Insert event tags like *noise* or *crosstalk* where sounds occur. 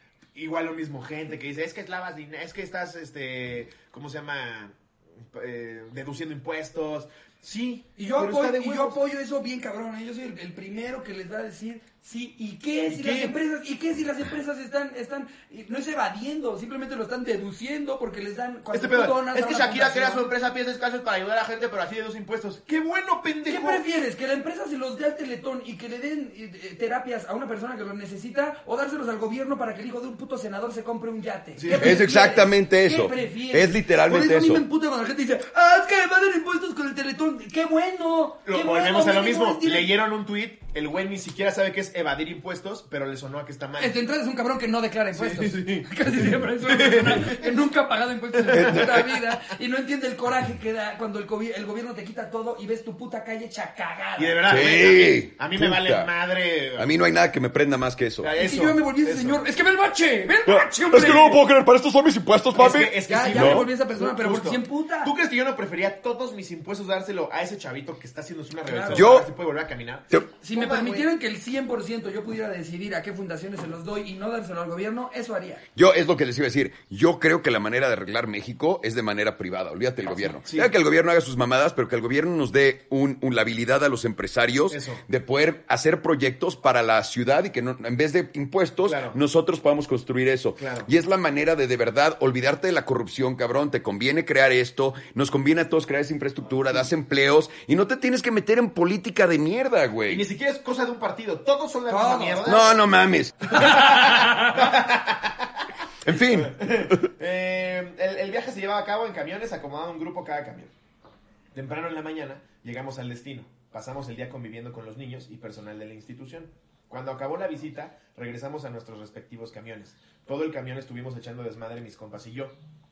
igual lo mismo, gente que dice, es que lavas dinero, es que estás, este, ¿cómo se llama? Eh, deduciendo impuestos. Sí. Y yo, pero está apoyo, de y yo huevos. apoyo eso bien cabrón, ¿eh? yo soy el, el primero que les va a decir, sí, ¿y qué si ¿Y qué? las empresas, y qué si las empresas están, están, y no es evadiendo, simplemente lo están deduciendo porque les dan, cuando Este tú pedo, donas es a que una Shakira crea su fundación- empresa a pies descalzos para ayudar a la gente, pero así de dos impuestos. ¡Qué bueno, ¿Qué pendejo! prefieres? ¿Que la empresa se los dé al Teletón y que le den eh, eh, terapias a una persona que los necesita? ¿O dárselos al gobierno para que el hijo de un puto senador se compre un yate? ¿Qué es prefieres? exactamente ¿Qué eso. prefieres? Es literalmente Por eso. a eso. mí me emputa cuando la gente dice, ah, es que evaden impuestos con el Teletón. ¡Qué bueno! Lo ¡Qué volvemos bueno, a lo mínimo mismo. les tienen- Leyeron un tuit, el güey ni siquiera sabe qué es evadir impuestos, pero le sonó a que está mal. Este entrada es un cabrón que no declara impuestos. *laughs* Casi siempre es una persona *laughs* que nunca ha pagado impuestos en su puta vida y no entiende el coraje que da cuando el, gobi- el gobierno te quita todo y ves tu puta calle hecha cagada. Y de verdad, Sí, güey, a mí me puta. vale madre. A mí no hay nada que me prenda más que eso. O sea, Es que eso, yo ya me volví ese eso. señor. Es que ve el bache, ve el No, bache, hombre. es que no lo puedo creer, para estos son mis impuestos, Es papi. que, es que Ya, sí, ya ¿no? me volví esa persona, pero Justo. porque cien puta. ¿Tú crees que yo no prefería todos mis impuestos dárselo a ese chavito que está haciendo una rebelión? Yo- ¿Se puede volver a caminar? Te- Si me me permitieran que el 100% yo pudiera decidir a qué fundaciones se los doy y no dárselo al gobierno, eso haría. Yo es lo que les iba a decir. Yo creo que la manera de arreglar México es de manera privada. Olvídate Ah, del gobierno. Ya que el gobierno haga sus mamadas, pero que el gobierno nos dé un, un- la habilidad a los empresarios Eso. de poder hacer proyectos para la ciudad y que no- en vez de impuestos, Claro. nosotros podamos construir eso. Claro. Y es la manera de de verdad olvidarte de la corrupción, cabrón. Te conviene crear esto, nos conviene a todos crear esa infraestructura, das empleos y no te tienes que meter en política de mierda, Y ni güey. siquiera es cosa de un partido. Todos son la misma Todos. mierda. No, no mames. *laughs* en fin. *laughs* Eh, el, el viaje se llevaba a cabo en camiones, acomodado un grupo cada camión. Temprano en la mañana llegamos al destino. Pasamos el día conviviendo con los niños y personal de la institución. Cuando acabó la visita, regresamos a nuestros respectivos camiones. Todo el camión estuvimos echando desmadre mis compas y yo.